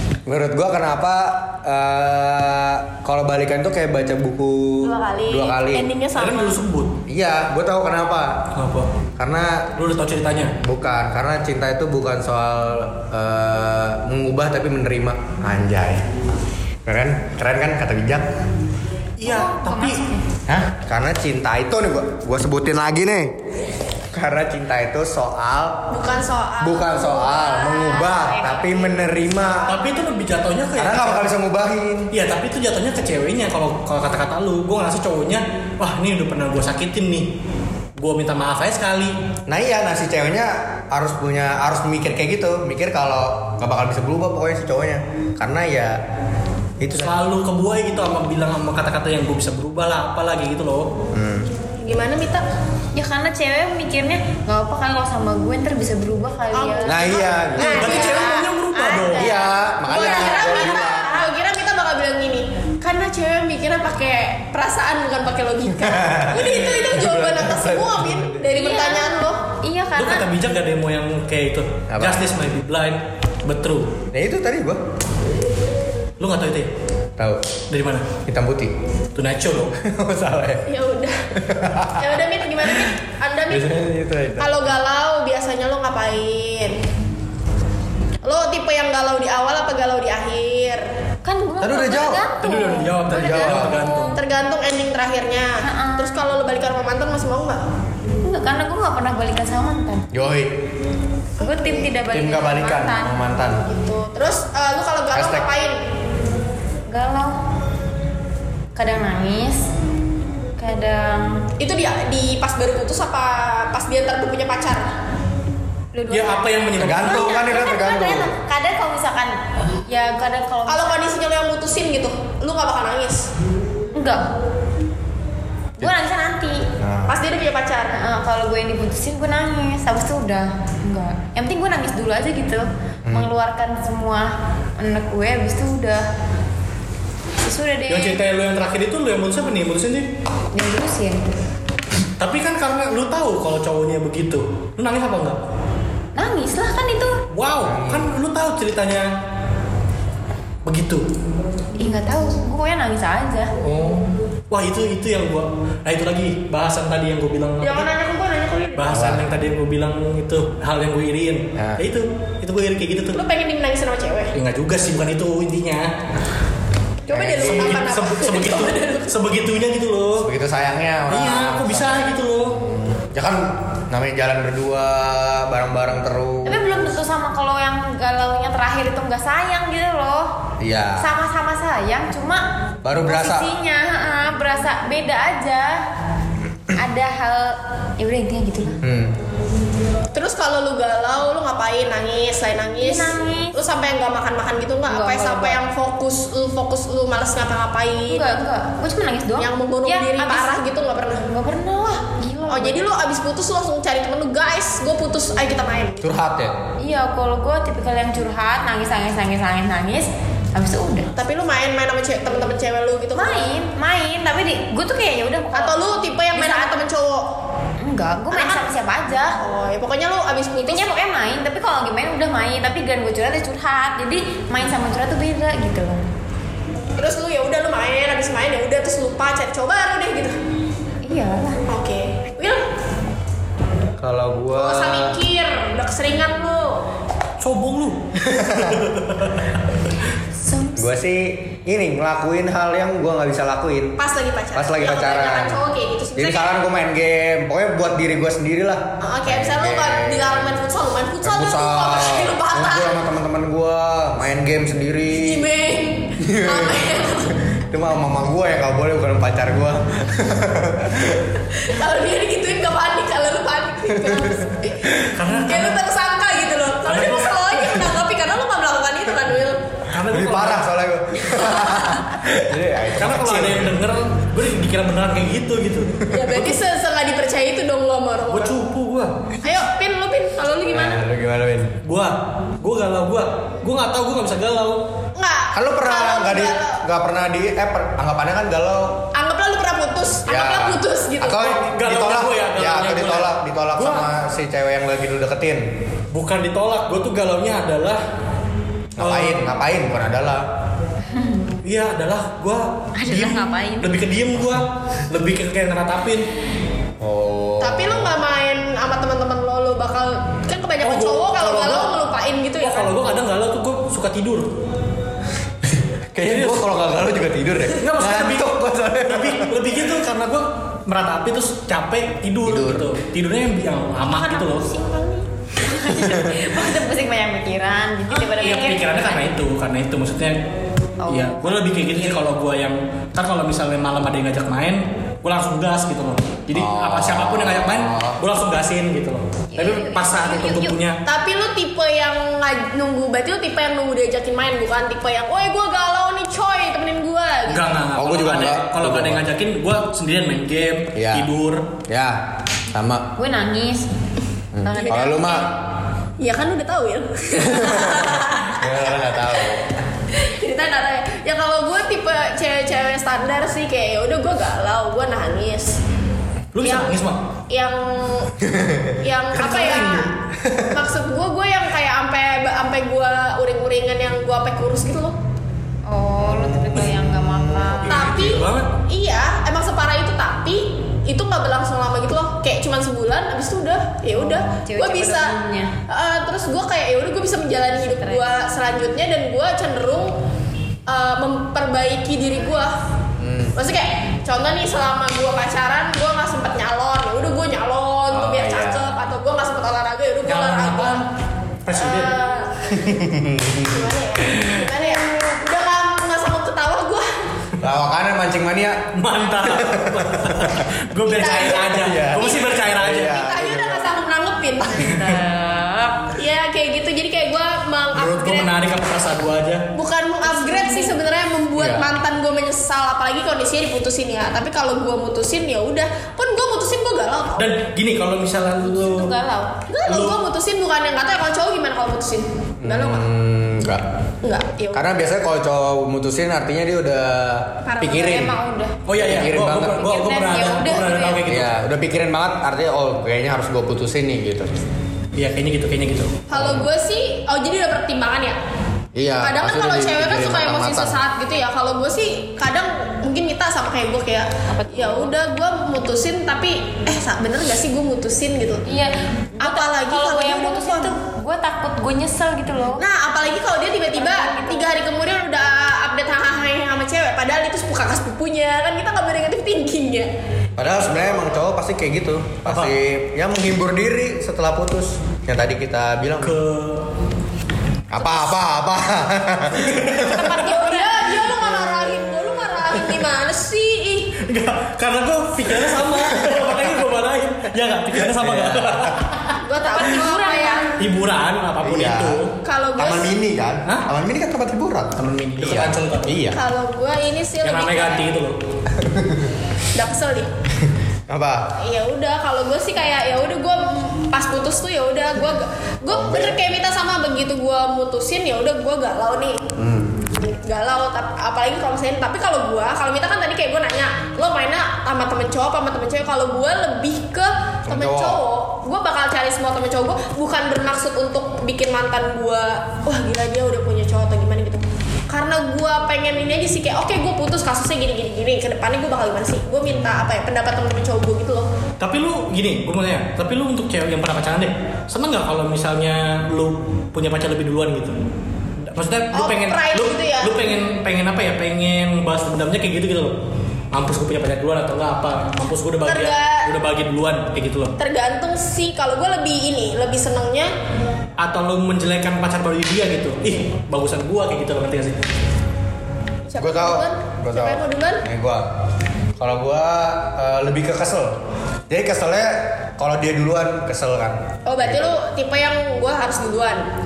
Menurut gue kenapa eh, kalau balikan tuh kayak baca buku Dua kali. Dua kali. Endingnya Kalian sama. dulu sebut Iya, gue tahu kenapa. Kenapa? Karena Lu udah tau ceritanya? bukan karena cinta itu bukan soal eh, mengubah tapi menerima. Anjay. Keren, keren kan kata bijak. Iya, tapi Hah? Karena cinta itu nih gue gue sebutin lagi nih. Karena cinta itu soal Bukan soal. bukan soal mengubah tapi menerima tapi itu lebih jatuhnya kayak karena nggak bakal bisa ngubahin Iya, tapi itu jatuhnya ke ceweknya kalau kalau kata-kata lu. Gua ngerasa cowoknya, wah ini udah pernah gua sakitin nih. Gua minta maaf aja sekali. nah iya nah si ceweknya harus punya harus mikir kayak gitu mikir kalau nggak bakal bisa berubah pokoknya si cowoknya karena ya itu Iya. Selalu kebuai gitu sama bilang sama kata-kata yang gua bisa berubah lah, apalagi gitu loh. Gimana Mita? Ya karena cewek mikirnya nggak apa kali kalau sama gue ntar bisa berubah kali ya. nah iya Nah, gitu. berarti iya. cewek maunya berubah Ada. dong. iya Gue makanya Nah, iya. kira gua Mita. bilang. Gue kira Mita bakal bilang gini. Karena cewek mikirnya pakai perasaan bukan pakai logika. Udah itu itu jawaban atas semua Min dari Iya. pertanyaan lo. Iya Lu karena kata bijak gak ada yang mau yang kayak itu. Apa? Justice may be blind, but true. nah itu tadi gua Lu gak tau itu ya? tahu Dari mana? hitam putih Tonight show dong. salah ya Ya udah. Ya udah Mit gimana Mit? Anda Mit? biasanya gitu. itu aja Kalau galau biasanya lo ngapain? Lo tipe yang galau di awal apa galau di akhir? kan gue Tadi udah jawab. Tadi udah dijawab, tadi Udah jawab, gantung. gantung. Tergantung ending terakhirnya. Ha-ha. Terus kalau lo balikan sama mantan masih mau nggak? Enggak, karena gue gak pernah balikan sama mantan Yoi, Gue tim tidak balikan tim nggak sama balikan mantan. sama mantan. Gitu. Terus eh, lo kalau galau Hashtag. ngapain? Galau Kadang nangis Kadang Itu di, di pas baru putus apa pas dia ntar udah punya pacar? Ya dua-duanya. apa yang menyebabkan? Tergantung kan itu Kadang- tergantung. kadang- Kadang kalau misalkan Ya kadang kalau Kalau kondisinya lo yang putusin gitu, lo nggak bakal nangis. Enggak Gue nangisnya nanti Nah. Pas dia udah punya pacar. Nah, kalau gue yang diputusin gue nangis Habis itu udah Enggak Yang penting gue nangis dulu aja gitu Mengeluarkan semua anak gue Habis itu udah Terus udah deh Yang cerita lu yang terakhir itu lu yang mutusin apa nih? Mutusin sih? Yang diputusin Tapi kan karena lu tahu kalau cowoknya begitu, lu nangis apa enggak? Nangis lah kan itu Wow, kan lu tahu ceritanya begitu. Ih nggak tahu, gue pokoknya nangis aja. Oh. Wah itu itu yang gua. Nah itu lagi bahasan tadi yang gua bilang. Jangan nanya ke gue, nanya ke dia. Bahasan yang tadi yang gua bilang itu hal yang gua iriin. Ya. Ya itu itu gua iri kayak gitu tuh. Lo pengen dimenangin sama cewek? Ya enggak juga sih bukan itu intinya. Coba deh lo Sebegitu, apa? se- sebegitu, sebegitunya gitu loh. Begitu sayangnya orang. Iya, aku bisa gitu loh. Ya kan namanya jalan berdua, bareng-bareng terus. Tapi belum tentu sama kalau yang galaunya terakhir itu nggak sayang gitu loh. Iya. Sama-sama sayang, cuma Baru berasa. Posisinya ah, berasa beda aja. ada hal ya udah intinya gitulah Hmm. Terus kalau lu galau, lu ngapain? Nangis, selain nangis. Iya, nangis. Lu sampai nggak makan-makan gitu nggak? Nggak, Apa nggak, sampai nggak. yang fokus lu fokus lu males ngapa-ngapain? enggak enggak gue cuma nangis doang Yang membunuh Ya, diri abis- parah gitu nggak pernah. nggak pernah lah gila Oh jadi lu abis putus lu langsung cari temen lu guys, gue putus, ayo kita main. Curhat ya. iya kalau gue tipikal yang curhat nangis nangis nangis nangis nangis habis itu udah Tapi lu main main sama cewek, temen-temen cewek lu gitu kan? main main tapi di gue tuh kayak ya udah kalau- Atau lu tipe yang Di main sama saat- temen cowok? enggak gue main sama siapa aja Oh ya pokoknya lu abis putus. intinya pokoknya main tapi kalau lagi main udah main tapi gan gue curhat ya curhat jadi main sama curhat tuh beda gitu loh Terus lu ya udah lu main, abis main ya udah terus lupa cari cowok baru deh gitu. iya lah Oke. Will, Kalau gua gak usah mikir, udah keseringan lu. Sobong lu. gua sih ini ngelakuin hal yang gua nggak bisa lakuin Pas lagi pacaran. pas lagi Ya, kebanyakan pacaran. cowok kayak gitu. Jadi misalkan gua main game, pokoknya buat diri gua sendiri lah. "Oh, Oke, misalnya lu Main kalau game. dilarang main futsal, lu main futsal, Main lu lupa pakai lu patah. Gua sama teman-teman gua main game sendiri. Gimeng. ya? Itu mah mama gua yang nggak boleh bukan pacar gua. Kalau dia digituin gak panik, kalau lu panik gitu. Karena- Kayak lu tersangka gitu loh. Kalau dia Karena- masalahnya menanggapi karena lu gak melakukan itu kan, Will. Karena gua Lebih kalau- parah soalnya gua. Jadi ya itu Karena mah kalau kecil. ada yang denger, gue dikira beneran kayak gitu gitu. Ya berarti se se- nggak dipercaya itu dong lo sama Gue orang-orang. cupu gue. Ayo, Pin, lu Pin, kalau lu gimana? Nah, lu gimana, Win? Gue, gue galau gue. Gue nggak tahu gue nggak bisa galau. Enggak. Kan lu pernah Kalau lu nggak di galau- nggak pernah di eh per, anggapannya kan galau Anggaplah lu pernah putus, anggaplah putus gitu. Ya. Atau Galaunya ditolak gua ya, ya, galaunya atau gua. ditolak, ditolak Gua- sama si cewek yang lagi lu deketin. Bukan ditolak, gue tuh galau nya adalah Ngapain? eh, Ngapain? Bukan adalah. Iya adalah gue Adalah ngapain? Lebih ke diem gue, lebih ke kayak ngeratapin. Oh. Tapi lu nggak main sama teman-teman lo, lu bakal kan Oh, kebanyakan gua- cowok kalau kalau galau gua- ngelupain gitu ya. Oh, kalau gue kadang galau tuh gue suka tidur. Kayaknya gua kalau nggak galau juga tidur deh. Enggak maksudnya lebih, Ngantuk gua soalnya. lebih lebih gitu karena gue meratapi terus capek tidur, Tidur. gitu. Tidurnya yang, yang lama gitu loh. Maksudnya pusing banyak pikiran jadi daripada Iya mikir pikirannya karena itu, karena itu maksudnya. Oh. Iya, gue lebih kayak gitu sih kalau gue yang ntar kalau misalnya malam ada yang ngajak main, gue langsung gas gitu loh. Jadi Oh. apa siapapun yang ngajak main, gue langsung gasin gitu loh. Tapi Yuk, pas saat Iya, yuk, itu yuk, gue yuk. punya, Tapi lu tipe yang ngaj- nunggu, berarti lu tipe yang nunggu diajakin main bukan tipe yang, woi gue galau nih coy temenin gue. Gitu. enggak enggak. enggak. Oh, gua Kalau juga ada- enggak. Kalau Gua gak ada yang juga. ngajakin, gue sendirian main game, Iya. tidur. Ya, sama. gue nangis Hmm. Tangan Kalau lu dikit. mah Ya kan lu udah tahu ya. ya lu nggak tahu. cerita Nara ya kalau gue tipe cewek-cewek standar sih kayak "Ya udah gue galau gue nangis Lu bisa Iya. nangis mah? yang yang apa ya maksud gue gue yang kayak ampe ampe gue uring-uringan yang gue ampe kurus gitu loh oh lu tipikal yang nggak makan tapi gila banget. iya emang separah itu tapi itu nggak berlangsung lama gitu loh kayak cuman sebulan abis itu udah ya udah gue Cewek-cewek bisa pada umumnya. Eh, terus gue kayak ya udah gue bisa menjalani hidup Keren. gue selanjutnya dan gue cenderung eh, memperbaiki diri gue Hmm. maksudnya kayak contoh nih selama gue pacaran gue nggak sempet nyalon ya udah gue nyalon tuh Oh, biar iya. cakep atau gue nggak sempet olahraga ya udah gue Nyalon olahraga apaan? Presiden. Eh, gimana ya gimana ya udah nggak nggak sanggup ketawa gue Lawakannya mancing mania. Mantap. gue bercair aja. Iya. Gue mesti bercair aja. Iya. Kita aja udah gak sanggup nanggepin Ya kayak gitu Jadi kayak gue Menurut gue mengupgrade menarik apa perasaan gue aja. Bukan mengupgrade sih sebenarnya membuat Iya. mantan gue menyesal apalagi kondisinya diputusin ya. Tapi kalau gue mutusin ya udah. Pun gue mutusin gue galau. tau. Dan gini kalau misalnya lu itu galau Galau Lu- gue mutusin bukan yang kata kalau cowok gimana kalau mutusin? Galau nggak? Hmm, Kan- enggak. Enggak. Ya udah. Karena biasanya kalau cowok mutusin artinya dia udah Parah pikirin. banget, emang udah Oh iya iya, Pikirin gue banget. gue gue pernah Ya ada udah, gue pernah ada tau gitu ya. kayak gitu. Iya, udah pikirin banget artinya oh kayaknya harus gue putusin nih gitu. Iya kayaknya gitu kayaknya gitu. Kalau gue sih, oh jadi udah pertimbangan ya. Iya. kadang kan maksudnya kalau dia cewek kan pikirin suka emosi matang-matang. sesaat gitu ya kalau gue sih kadang mungkin minta sama kayak gue kayak ya udah gue mutusin tapi eh sa- bener gak sih gue mutusin gitu iya Apalagi kalau kalau gue yang dia putusin nelfon. tuh gue takut gue nyesel gitu loh nah apalagi kalau dia tiba-tiba tiga hari kemudian udah update hahaha sama cewek padahal itu sepupu kakak sepupunya kan kita nggak boleh negatif thinking ya Padahal sebenarnya emang cowok pasti kayak gitu, pasti ya menghibur diri setelah putus. Yang tadi kita bilang Ke apa apa apa. tempat dia dia dia Iya, lu marahin gue lu marahin gimana sih Ih, enggak karena gue pikirannya sama. Makanya ya nggak pikirannya sama Iya. nggak Gue tau kok apa ya. hiburan apapun Iya. itu Kalau gue Taman mini kan? Hah? Taman mini kan tempat hiburan. Taman mini. Dekat Iya. Ancol kan? Iya. kalau gue ini sih yang lebih rame ganti itu loh udah kesel nih. Apa? ya udah kalau gue sih kayak ya udah gue pas putus tuh ya udah gue gue bener kayak minta sama begitu gue mutusin ya udah gue galau nih galau tap- apalagi kalau misalnya tapi kalau gue kalau minta kan tadi kayak gue nanya lo mainnya sama temen cowok apa sama temen cewek kalau gue lebih ke temen cowok. cowok gue bakal cari semua temen cowok gue bukan bermaksud untuk bikin mantan gue wah gila dia udah punya cowok atau gimana gitu karena gue pengen ini aja sih kayak oke gue putus kasusnya gini gini gini kedepannya gue bakal gimana sih gue minta apa ya pendapat temen-temen cowok gue gitu loh tapi lu gini gue mau tanya tapi lu untuk cewek yang pernah pacaran deh seneng nggak kalau misalnya lu punya pacar lebih duluan gitu maksudnya lu Oh, pengen pride lu, gitu ya? lu pengen pengen apa ya pengen bahas dendamnya kayak gitu gitu loh mampus gue punya pacar duluan atau enggak apa mampus gue udah bahagia Terga- udah bahagia duluan kayak gitu loh tergantung sih kalau gue lebih ini lebih senengnya atau lu menjelekan pacar baru dia gitu ih bagusan gua kayak gitu loh ngerti gak sih siapa Gue tau. duluan? Gue siapa tau. yang mau duluan Ini gue. Kalau gue eh, lebih ke kesel. Jadi keselnya kalau dia duluan kesel kan. oh berarti lu tipe yang gue harus duluan